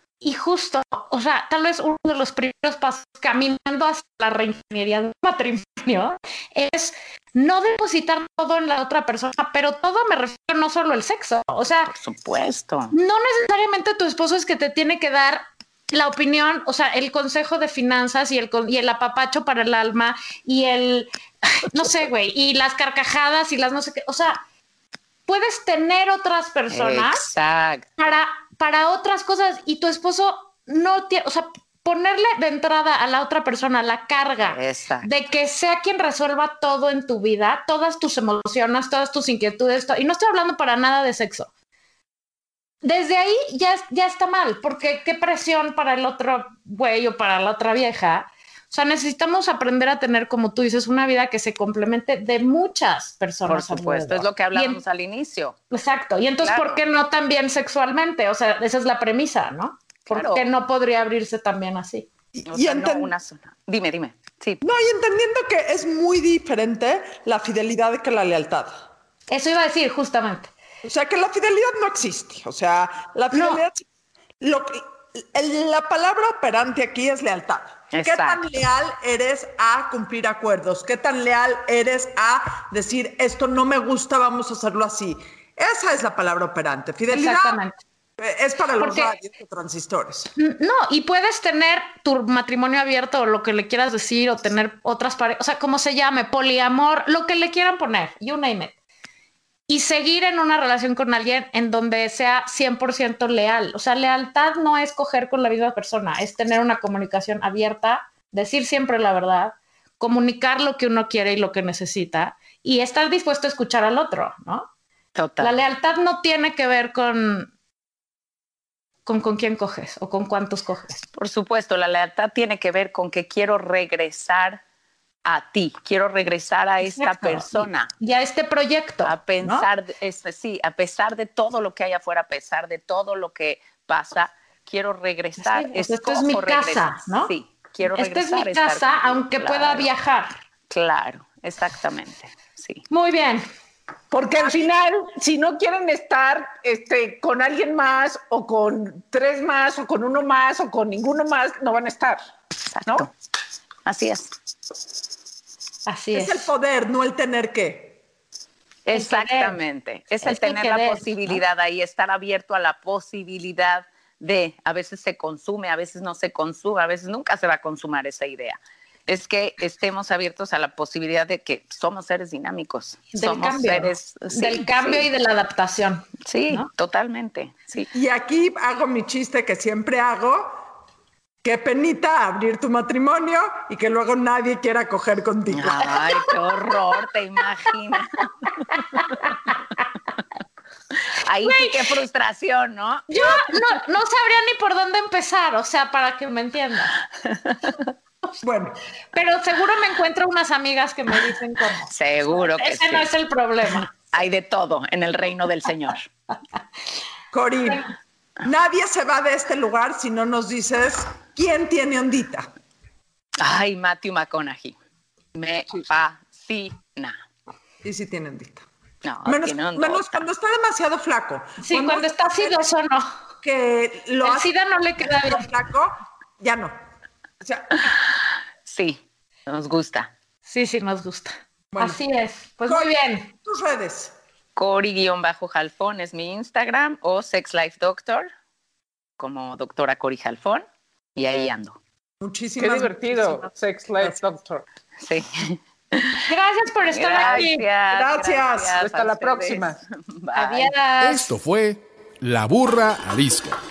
Y justo, o sea, tal vez uno de los primeros pasos caminando hacia la reingeniería del matrimonio es no depositar todo en la otra persona, pero todo me refiero no solo el sexo, o sea, Por supuesto. no necesariamente tu esposo es que te tiene que dar la opinión, o sea, el consejo de finanzas y el, y el apapacho para el alma y el, no sé, güey, y las carcajadas y las no sé qué, o sea, puedes tener otras personas Exacto. para, para otras cosas y tu esposo no tiene, o sea, ponerle de entrada a la otra persona la carga Exacto. de que sea quien resuelva todo en tu vida, todas tus emociones, todas tus inquietudes, y no estoy hablando para nada de sexo. Desde ahí ya, ya está mal, porque qué presión para el otro güey o para la otra vieja. O sea, necesitamos aprender a tener, como tú dices, una vida que se complemente de muchas Por personas. supuesto, alrededor. es lo que en- hablábamos al inicio. Exacto. Y entonces, Claro. ¿por qué no también sexualmente? O sea, esa es la premisa, ¿no? ¿Por Claro. qué no podría abrirse también así? O Y sea, no una sola. Dime, dime. Sí. No, y entendiendo que es muy diferente la fidelidad que la lealtad. Eso iba a decir justamente. O sea, que la fidelidad no existe. O sea, la fidelidad. Lo, que- el- la palabra operante aquí es lealtad. ¿Qué tan Exacto. leal eres a cumplir acuerdos? ¿Qué tan leal eres a decir esto no me gusta, vamos a hacerlo así? Esa es la palabra operante. Fidelidad Exactamente. Eh, es para los Porque- radios o transistores. No, y puedes tener tu matrimonio abierto o lo que le quieras decir o tener otras parejas, o sea, como se llame, poliamor, lo que le quieran poner, you name it. Y seguir en una relación con alguien en donde sea 100% leal. O sea, lealtad no es coger con la misma persona, es tener una comunicación abierta, decir siempre la verdad, comunicar lo que uno quiere y lo que necesita y estar dispuesto a escuchar al otro, ¿no? Total. La lealtad no tiene que ver con, con con quién coges o con cuántos coges. Por supuesto, la lealtad tiene que ver con que quiero regresar a ti, quiero regresar a esta Exacto. persona. Y a este proyecto. A pensar, de- este, sí, a pesar de todo lo que hay afuera, a pesar de todo lo que pasa, quiero regresar. Sí, pues esto es mi casa, regresar. ¿no? Sí, quiero Esta es regresar. mi casa, aunque pueda Claro, viajar. Claro, exactamente, sí. Muy bien. Porque al final, si no quieren estar este, con alguien más o con tres más o con uno más o con ninguno más, no van a estar. Exacto. ¿No? Así es. Así Es es. el poder, no el tener que. Exactamente. Es el tener la posibilidad ahí, estar abierto a la posibilidad de, a veces se consume, a veces no se consume, a veces nunca se va a consumar esa idea. Es que estemos abiertos a la posibilidad de que somos seres dinámicos. Del somos cambio. seres sí, del cambio sí, y de la adaptación. Sí, ¿no? totalmente. Sí. Y aquí hago mi chiste que siempre hago. Qué penita abrir tu matrimonio y que luego nadie quiera coger contigo. Ay, qué horror, te imaginas. Ahí sí, qué frustración, ¿no? Yo no, no sabría ni por dónde empezar, o sea, para que me entiendan. Bueno, Pero seguro me encuentro unas amigas que me dicen cómo. Seguro que Ese sí. no es el problema. Hay de todo en el reino del Señor. Cori, nadie se va de este lugar si no nos dices quién tiene ondita. Ay, Matthew McConaughey. Me fascina. Y si tiene ondita. No, Menos, cuando está demasiado flaco. Sí, cuando está sidoso no. Que lo El hace SIDA no le queda bien. flaco, ya no. O sea, Sí, nos gusta. Sí, sí, nos gusta. Bueno. Así es. Pues Cori, muy bien. Tus redes. Cori-Jalfón es mi Instagram o Sex Life Doctor, como doctora Cori Jalfón, y ahí ando. Muchísimas Qué divertido, muchísimas Sex Life Doctor. Sí. Gracias por estar aquí. Gracias. a Hasta la ustedes. próxima. Bye. Adiós. Esto fue La Burra Arisca.